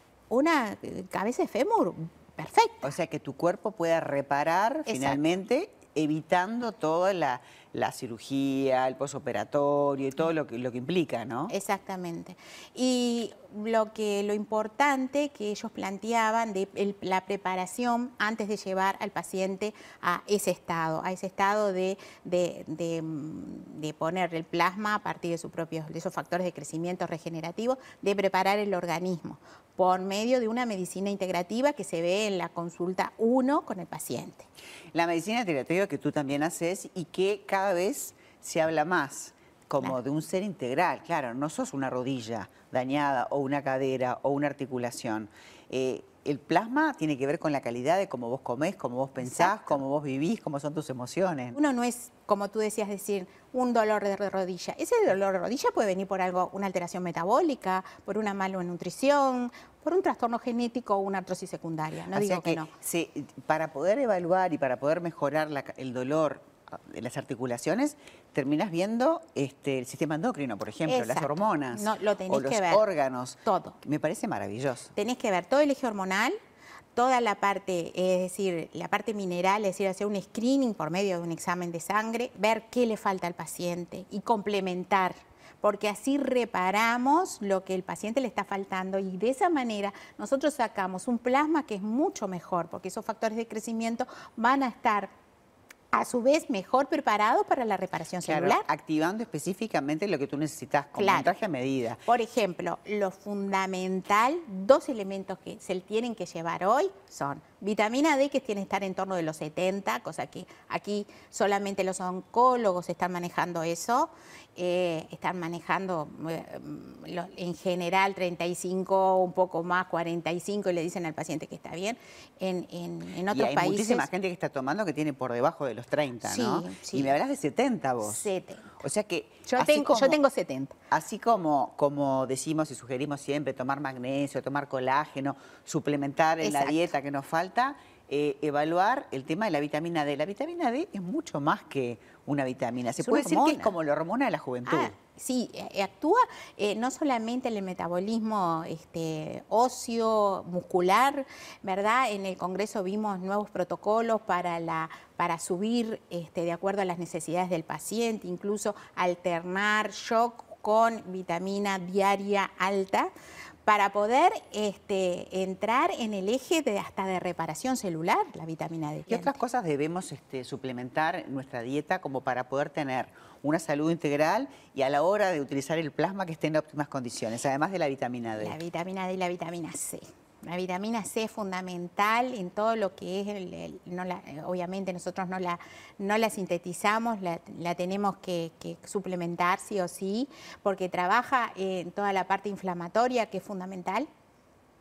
una cabeza de fémur perfecta. O sea, que tu cuerpo pueda reparar finalmente evitando toda la, cirugía, el posoperatorio y todo lo que, lo que implica, ¿no? Exactamente. Y lo que lo importante que ellos planteaban de la preparación antes de llevar al paciente a ese estado, a ese estado de, de, poner el plasma a partir de, sus propios, de esos factores de crecimiento regenerativo, de preparar el organismo por medio de una medicina integrativa que se ve en la consulta 1 con el paciente. La medicina integrativa que tú también haces y que cada vez se habla más como de un ser integral, claro, no sos una rodilla dañada o una cadera o una articulación. Eh, el plasma tiene que ver con la calidad de cómo vos comés, cómo vos pensás, cómo vos vivís, cómo son tus emociones. Uno no es, como tú decías, decir, un dolor de rodilla. Ese dolor de rodilla puede venir por algo, una alteración metabólica, por una mala nutrición, por un trastorno genético o una artrosis secundaria. No digo que, no. para poder evaluar y para poder mejorar el dolor de las articulaciones, terminas viendo este, el sistema endocrino, por ejemplo, las hormonas, no, lo o los órganos. Todo. Me parece maravilloso. Tenés que ver todo el eje hormonal, toda la parte, es decir, la parte mineral, es decir, hacer un screening por medio de un examen de sangre, ver qué le falta al paciente y complementar porque así reparamos lo que el paciente le está faltando y de esa manera nosotros sacamos un plasma que es mucho mejor, porque esos factores de crecimiento van a estar a su vez mejor preparado para la reparación celular. Activando específicamente lo que tú necesitas, con un traje a medida. Por ejemplo, lo fundamental, dos elementos que se tienen que llevar hoy son vitamina D, que tiene que estar en torno de los 70, cosa que aquí solamente los oncólogos están manejando eso, eh, están manejando eh, en general 35, un poco más, 45, y le dicen al paciente que está bien. En, en, otros y hay muchísima gente que está tomando que tiene por debajo de los 30, ¿no? Y me hablas de 70 vos. 70. O sea que... Yo, tengo, yo tengo 70. Así como, como decimos y sugerimos siempre, tomar magnesio, tomar colágeno, suplementar en la dieta que nos falta, eh, evaluar el tema de la vitamina D. La vitamina D es mucho más que una vitamina. Se puede decir que es como la hormona de la juventud. Ah, sí, eh, actúa eh, no solamente en el metabolismo este, óseo, muscular, ¿verdad? En el Congreso vimos nuevos protocolos para, para subir este, de acuerdo a las necesidades del paciente, incluso alternar shock con vitamina diaria alta para poder este, entrar en el eje de hasta de reparación celular, la vitamina D. ¿Qué otras cosas debemos este, suplementar en nuestra dieta como para poder tener una salud integral y a la hora de utilizar el plasma que esté en óptimas condiciones, además de la vitamina D? La vitamina D y la vitamina C. La vitamina C es fundamental en todo lo que es, el, obviamente nosotros no la, no la sintetizamos, la, tenemos que, suplementar sí o sí, porque trabaja en toda la parte inflamatoria que es fundamental